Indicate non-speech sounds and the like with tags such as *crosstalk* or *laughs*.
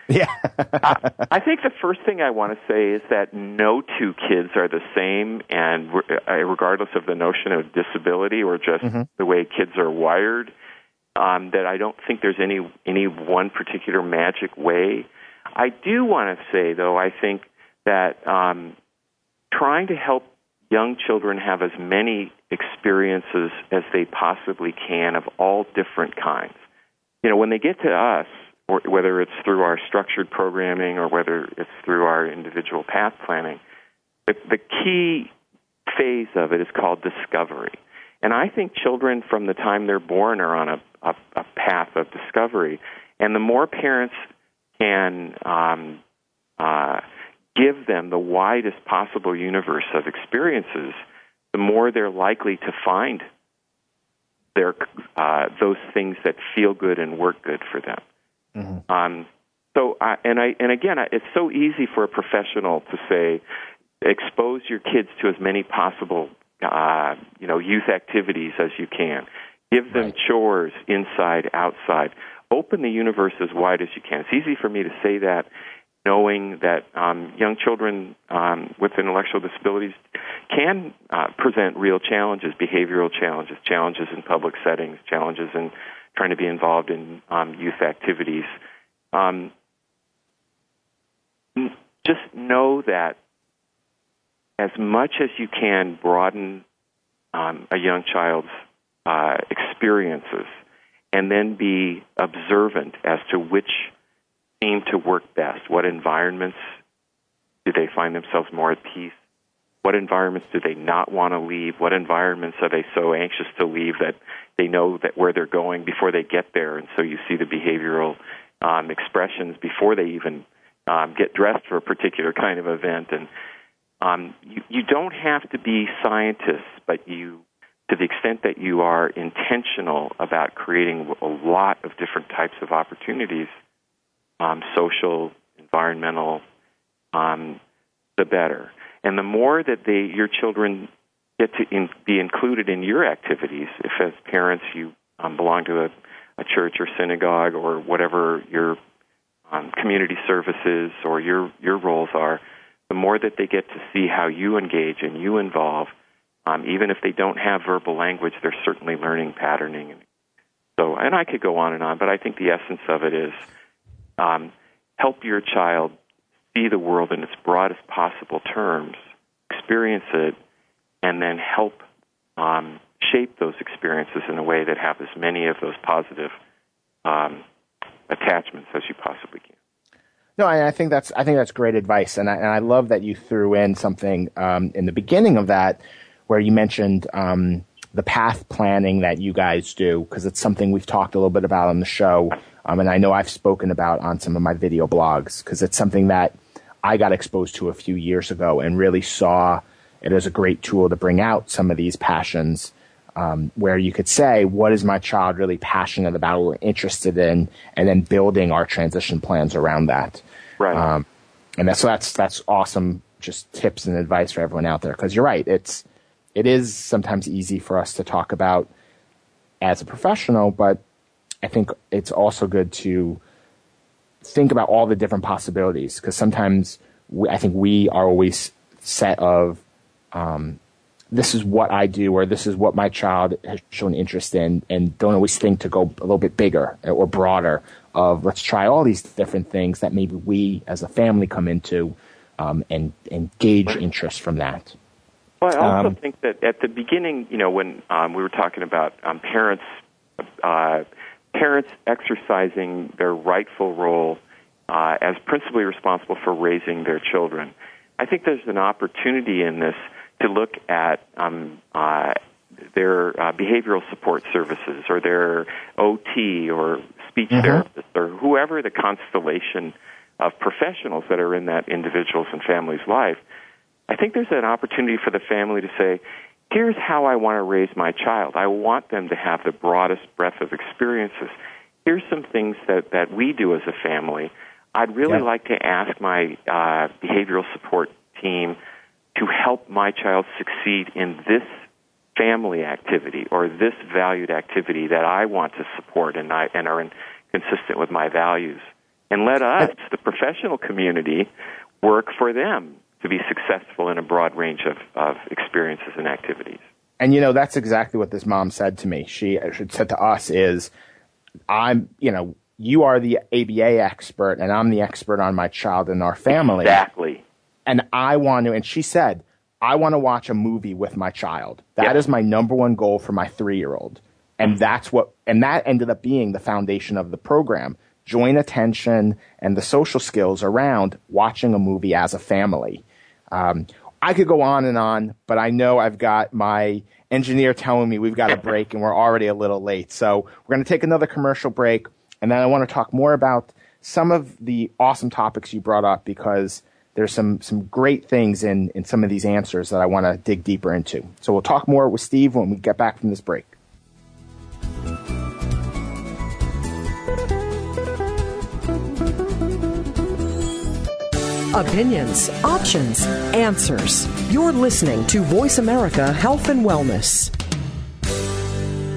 *laughs* Yeah. uh, I think the first thing I want to say is that no two kids are the same, and uh, regardless of the notion of disability or just mm-hmm. the way kids are wired, um, that I don't think there's any any one particular magic way. I do want to say, though, I think that um, trying to help young children have as many experiences as they possibly can of all different kinds. You know, when they get to us, whether it's through our structured programming or whether it's through our individual path planning, the, the key phase of it is called discovery. And I think children from the time they're born are on a, a, a path of discovery. And the more parents can um, uh, give them the widest possible universe of experiences, the more they're likely to find their uh, those things that feel good and work good for them. Mm-hmm. Um, so, uh, and I and again, it's so easy for a professional to say, expose your kids to as many possible, uh, you know, youth activities as you can. Give them right. chores inside, outside. Open the universe as wide as you can. It's easy for me to say that knowing that um, young children um, with intellectual disabilities can uh, present real challenges, behavioral challenges, challenges in public settings, challenges in trying to be involved in um, youth activities. Um, just know that as much as you can broaden um, a young child's uh, experiences and then be observant as to which seem to work best? What environments do they find themselves more at peace? What environments do they not want to leave? What environments are they so anxious to leave that they know that where they're going before they get there? And so you see the behavioral um, expressions before they even um, get dressed for a particular kind of event. And um, you, you don't have to be scientists, but you, to the extent that you are intentional about creating a lot of different types of opportunities, um, social, environmental, um, the better. And the more that they, your children get to in, be included in your activities, if as parents you um, belong to a, a church or synagogue or whatever your um, community services or your your roles are, the more that they get to see how you engage and you involve, um, even if they don't have verbal language, they're certainly learning patterning. So, and I could go on and on, but I think the essence of it is um, help your child see the world in its broadest possible terms, experience it, and then help um, shape those experiences in a way that have as many of those positive um, attachments as you possibly can. No, I, I think that's I think that's great advice, and I, and I love that you threw in something um, in the beginning of that where you mentioned um, the path planning that you guys do because it's something we've talked a little bit about on the show, um, and I know I've spoken about on some of my video blogs because it's something that I got exposed to a few years ago and really saw it as a great tool to bring out some of these passions um, where you could say, what is my child really passionate about or interested in, and then building our transition plans around that. Right. Um, and that's so that's that's awesome. Just tips and advice for everyone out there because you're right. It's it is sometimes easy for us to talk about as a professional, but I think it's also good to think about all the different possibilities because sometimes we, I think we are always set of um, this is what I do or this is what my child has shown interest in and don't always think to go a little bit bigger or broader of let's try all these different things that maybe we as a family come into um, and, and gauge interest from that. Well, I also um, think that at the beginning, you know, when um, we were talking about um, parents, uh, parents exercising their rightful role uh, as principally responsible for raising their children, I think there's an opportunity in this to look at um, uh, their uh, behavioral support services or their OT or speech mm-hmm. therapist or whoever the constellation of professionals that are in that individual's and family's life. I think there's an opportunity for the family to say, here's how I want to raise my child. I want them to have the broadest breadth of experiences. Here's some things that, that we do as a family. I'd really yeah. like to ask my uh, behavioral support team to help my child succeed in this family activity or this valued activity that I want to support and, I, and are in, consistent with my values. And let us, the professional community, work for them to be successful in a broad range of, of experiences and activities. And you know, that's exactly what this mom said to me. She, she said to us is, I'm, you know, you are the ABA expert and I'm the expert on my child and our family. Exactly and I want to, and she said, I want to watch a movie with my child. That is my number one goal for my three year old. And that's what, and that ended up being the foundation of the program. Joint attention and the social skills around watching a movie as a family. Um, I could go on and on, but I know I've got my engineer telling me we've got a *laughs* break and we're already a little late. So we're going to take another commercial break. And then I want to talk more about some of the awesome topics you brought up because there's some some great things in in some of these answers that I want to dig deeper into. So we'll talk more with Steve when we get back from this break. Opinions, options, answers. You're listening to Voice America Health and Wellness.